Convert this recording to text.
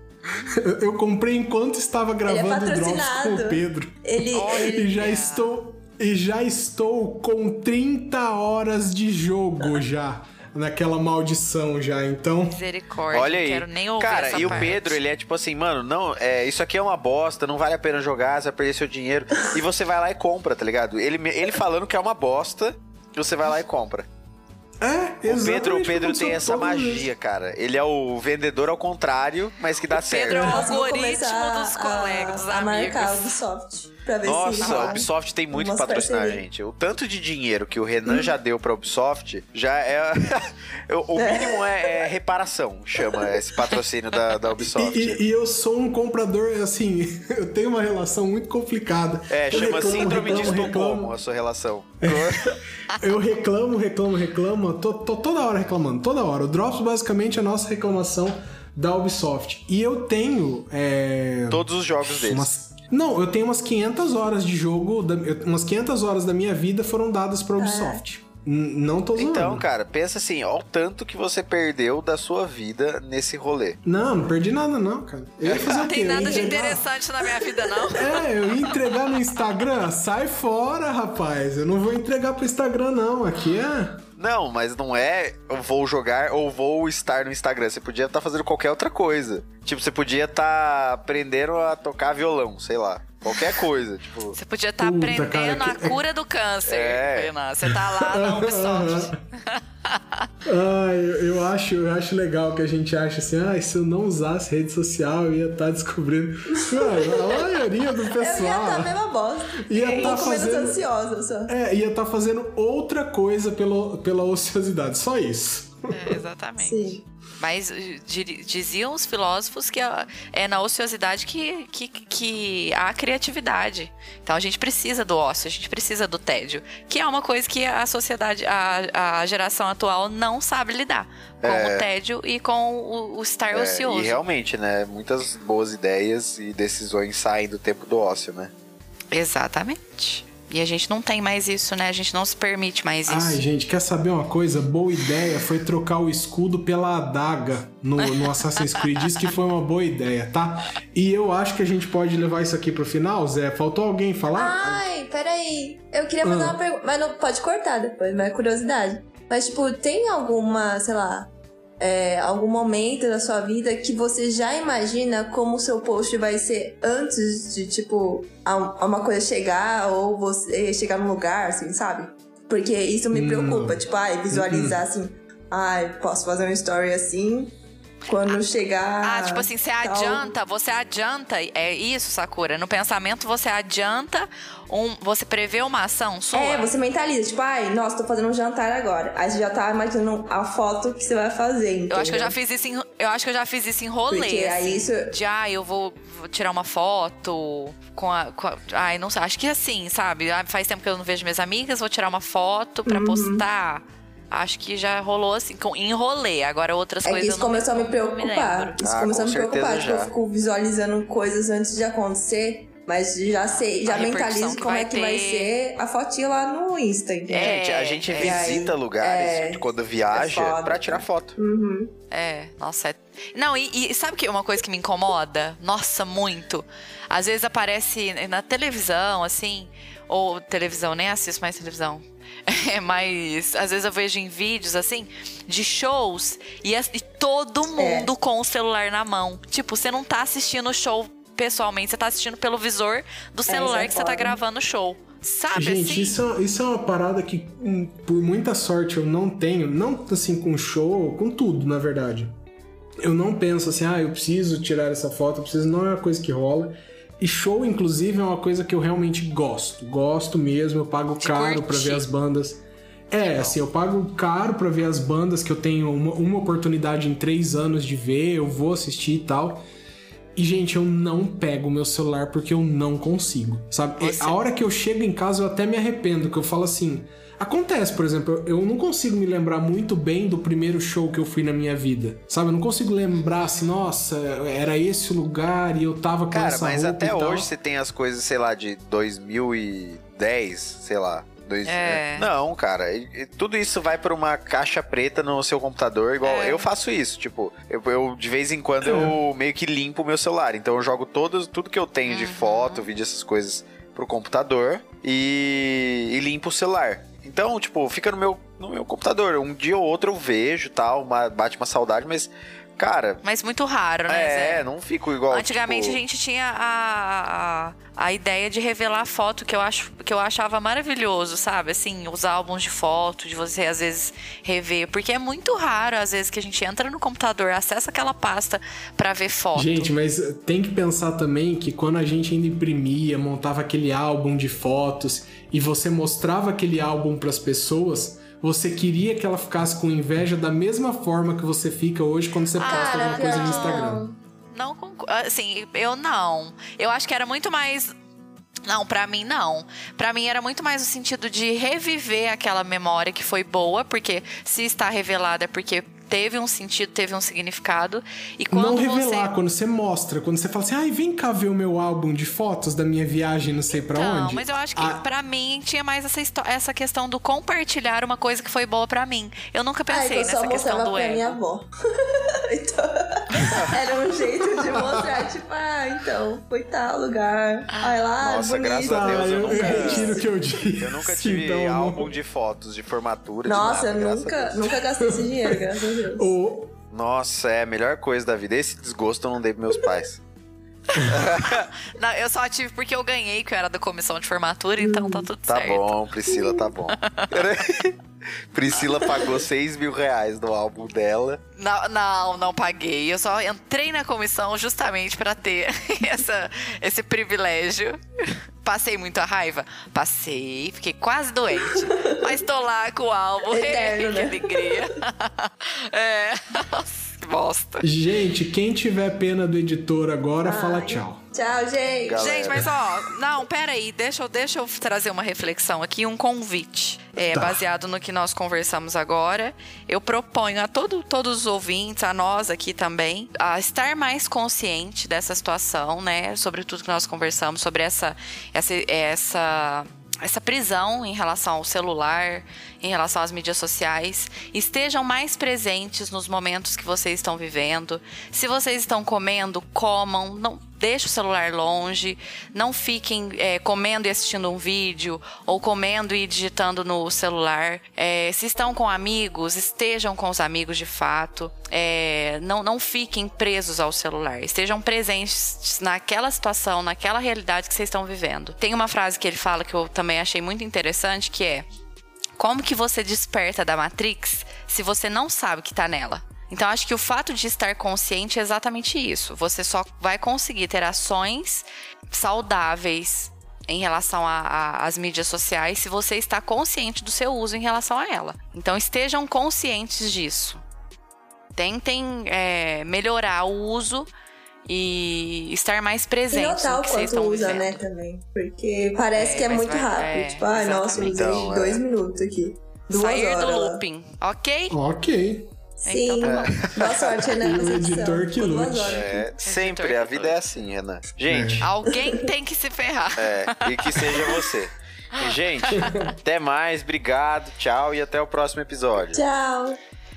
eu- comprei enquanto estava gravando o Drops com o Pedro. Ele, ele E já estou. E já estou com 30 horas de jogo já. Naquela maldição já, então. Misericórdia. Olha não aí. quero nem ouvir Cara, essa e o parte. Pedro, ele é tipo assim, mano, não, é, isso aqui é uma bosta, não vale a pena jogar, você vai perder seu dinheiro. e você vai lá e compra, tá ligado? Ele, ele falando que é uma bosta, você vai lá e compra. É, O Pedro, o Pedro tem essa magia, cara. Ele é o vendedor ao contrário, mas que dá certo. Pedro é o algoritmo dos colegas, dos a, a marcar o amigos. Pra ver se Nossa, a rola. Ubisoft tem muito pra patrocinar a gente. O tanto de dinheiro que o Renan já deu pra Ubisoft já é. o mínimo é, é reparação, chama esse patrocínio da, da Ubisoft. E, e- e eu sou um comprador, assim, eu tenho uma relação muito complicada. É, Eu chama reclamo, Síndrome de reclamo, Estocolmo reclamo. a sua relação. Eu reclamo, reclamo, reclamo, tô, tô toda hora reclamando, toda hora. O Drops basicamente é a nossa reclamação da Ubisoft. E eu tenho. É, Todos os jogos deles. umas- não, eu tenho umas 500 horas de jogo, umas 500 horas da minha vida foram dadas pra Ubisoft. N- Não tô zoando. Então, cara, pensa assim, ó o tanto que você perdeu da sua vida nesse rolê. Não, não perdi nada não, cara. Eu ia fazer o Não quê? tem nada de interessante na minha vida, não. É, eu ia entregar no Instagram? Sai fora, rapaz. Eu não vou entregar pro Instagram, não. Aqui é. Não, mas não é eu vou jogar ou vou estar no Instagram. Você podia estar fazendo qualquer outra coisa. Tipo, você podia estar aprendendo a tocar violão, sei lá. Qualquer coisa, tipo. Você podia estar Puta, aprendendo cara, que- a cura do câncer, É. Você tá lá na Ubisoft. Ah, eu, eu acho, eu acho legal que a gente acha assim, ah, se eu não usasse rede social, eu ia estar descobrindo. Mano, a maioria do Eu ia estar pessoal a mesma bosta. ia um estar pouco menos fazendo. ansiosa só. É, ia estar fazendo outra coisa pelo, pela ociosidade, só isso. É, exatamente. Sim. Mas eh, diziam os filósofos que é- é na ociosidade que, que, que há criatividade. Então a gente precisa do ócio, a gente precisa do tédio. Que é uma coisa que a sociedade, a, a geração atual não sabe lidar. Com o tédio e com o, o estar É, ocioso. e realmente, né? Muitas boas ideias e decisões saem do tempo do ócio, né? Exatamente. E a gente não tem mais isso, né? A gente não se permite mais isso. Ai, gente, quer saber uma coisa? Boa ideia foi trocar o escudo pela adaga no, no Assassin's Creed. Isso que foi uma boa ideia, tá? E eu acho que a gente pode levar isso aqui pro final, Zé. Faltou alguém falar? Ai, peraí. Eu queria fazer Ah. uma pergunta. Mas não pode cortar depois, mas é curiosidade. Mas, tipo, tem alguma, sei lá, é, algum momento da sua vida que você já imagina como o seu post vai ser antes de, tipo, a, a uma coisa chegar ou você chegar num lugar, assim, sabe? Porque isso me Não. preocupa. Tipo, ai, visualizar Uhum. assim. Ai, posso fazer uma story assim. Quando chegar. Ah, tipo assim, você tal- adianta, você adianta, é isso, Sakura. No pensamento você adianta um, você prevê uma ação sua. É, você mentaliza, tipo, ai, nossa, tô fazendo um jantar agora. Aí você já tá imaginando a foto que você vai fazer. Eu acho que eu já entendeu? fiz isso em, eu acho que eu já fiz isso em rolê. Porque aí assim, isso- De ah, eu vou, vou tirar uma foto com a, com a- Ai, não sei, acho que assim, sabe? Ah, faz tempo que eu não vejo minhas amigas, vou tirar uma foto Uhum. pra postar. Acho que já rolou assim, com, em rolê. Agora outras É que coisas isso começou a me preocupar. Isso Ah, começou a me preocupar. certeza Tipo, eu já. fico visualizando coisas antes de acontecer. Mas já sei, já mentalizo como vai é que vai ter. ser a fotinha lá no Insta, entendeu? É, gente, a gente é. visita aí, lugares é, quando viaja é pra tirar foto. Uhum. É, nossa. É... Não, e, e sabe que uma coisa que me incomoda? Nossa, muito. Às vezes aparece na televisão, assim, ou televisão, nem assisto mais televisão. É, mas às vezes eu vejo em vídeos, assim, de shows e, e todo É. mundo com o celular na mão. Tipo, você não tá assistindo o show pessoalmente, você tá assistindo pelo visor do celular isso é que você tá gravando o show. Sabe Gente, assim? isso, é- isso é uma parada que, hum, por muita sorte, eu não tenho. Não assim com show, com tudo, na verdade. Eu não penso assim, ah, eu preciso tirar essa foto, eu preciso. Não é uma coisa que rola. E show, inclusive, é uma coisa que eu realmente gosto. Gosto mesmo, eu pago De caro pra curtir. ver as bandas. É, assim, eu pago caro pra ver as bandas que eu tenho uma, uma oportunidade em três anos de ver, eu vou assistir e tal. E, gente, eu não pego o meu celular porque eu não consigo, sabe? Você- A hora que eu chego em casa, eu até me arrependo, que eu falo assim... Acontece, por exemplo, eu não consigo me lembrar muito bem do primeiro show que eu fui na minha vida, sabe? Eu não consigo lembrar assim, nossa, era esse o lugar e eu tava com Cara, essa mas até hoje você tem as coisas, sei lá, de 2010, sei lá. Dois, É. Não, cara, tudo isso vai pra uma caixa preta no seu computador, igual É. eu faço isso, tipo, eu, eu, de vez em quando eu meio que limpo o meu celular, então eu jogo todos, tudo que eu tenho de foto, vídeo, essas coisas pro computador e, e limpo o celular. Então, tipo, fica no meu, no meu computador. Um dia ou outro eu vejo tal, uma- bate uma saudade, mas, cara, Mas muito raro, né, Zé? é, não fico igual. Antigamente tipo, a gente tinha a, a, a ideia de revelar foto que eu, acho, que eu achava maravilhoso, sabe? Assim, os álbuns de foto, de você às vezes rever. Porque é muito raro, às vezes, que a gente entra no computador, acessa aquela pasta pra ver foto. Gente, mas tem que pensar também que quando a gente ainda imprimia, montava aquele álbum de fotos e você mostrava aquele álbum pras pessoas, você queria que ela ficasse com inveja da mesma forma que você fica hoje quando você posta Cara, alguma coisa no não. Instagram. Não concordo. Assim, eu não. Eu acho que era muito mais. Não, pra mim não. Pra mim era muito mais o sentido de reviver aquela memória que foi boa, porque se está revelada é porque teve um sentido, teve um significado. E quando não revelar, você. quando você mostra, quando você fala assim, ai, vem cá ver o meu álbum de fotos da minha viagem não sei pra Não, onde. mas eu acho que Ah, pra mim tinha mais essa, essa questão do compartilhar uma coisa que foi boa pra mim. Eu nunca Ah, pensei então só nessa questão do pra ego. minha avó. então, era um jeito de mostrar, tipo, ah, então, foi tal lugar. Ai lá, Nossa, bonito. graças a Deus, eu eu, nunca- eu retiro o que eu disse. Eu nunca tive então, não- álbum de fotos de formatura. de Nossa, nada, eu a nunca, nunca gastei esse dinheiro, graças a Deus. O- Nossa, é a melhor coisa da vida. Esse desgosto eu não dei pros meus pais. Não, eu só tive porque eu ganhei, que eu era da comissão de formatura, então tá tudo Tá certo. bom, Priscila, tá bom. Priscila pagou 6 mil reais no álbum dela. Não, não, não paguei. Eu só entrei na comissão justamente pra ter essa, esse privilégio. Passei muita raiva? Passei, fiquei quase doente. Mas tô lá com o álbum. Eterno, que né? alegria. É. Nossa, que bosta. Gente, quem tiver pena do editor agora, fala Ai. tchau. Tchau, gente. Galera. Gente, mas ó, não, peraí, deixa eu, deixa eu trazer uma reflexão aqui, um convite. É, Tá. Baseado no que nós conversamos agora, eu proponho a todo, todos os ouvintes, a nós aqui também, a estar mais consciente dessa situação, né? Sobre tudo que nós conversamos, sobre essa, essa, essa, essa prisão em relação ao celular, em relação às mídias sociais. Estejam mais presentes nos momentos que vocês estão vivendo. Se vocês estão comendo, comam, não deixe o celular longe, não fiquem é, comendo e assistindo um vídeo ou comendo e digitando no celular. É, se estão com amigos, estejam com os amigos de fato. É, não, não fiquem presos ao celular. Estejam presentes naquela situação, naquela realidade que vocês estão vivendo. Tem uma frase que ele fala que eu também achei muito interessante, que é como que você desperta da Matrix se você não sabe que tá nela? Então, acho que o fato de estar consciente é exatamente isso. Você só vai conseguir ter ações saudáveis em relação às mídias sociais se você está consciente do seu uso em relação a ela. Então, estejam conscientes disso. Tentem é, melhorar o uso e estar mais E presentes notar no o que vocês quanto estão usa, vivendo. né, também. Porque parece É, que é muito vai- rápido. é, tipo, ai, nossa, eu exatamente. usei Então, dois é. minutos aqui. Duas Sair horas do lá. looping, ok? Ok. Sim. Então tá Boa sorte, né? E o editor que lute. É, sempre, a vida é assim, Renan. Gente, Alguém tem que se ferrar. é, e que seja você. E, gente, até mais, obrigado, tchau e até o próximo episódio. Tchau.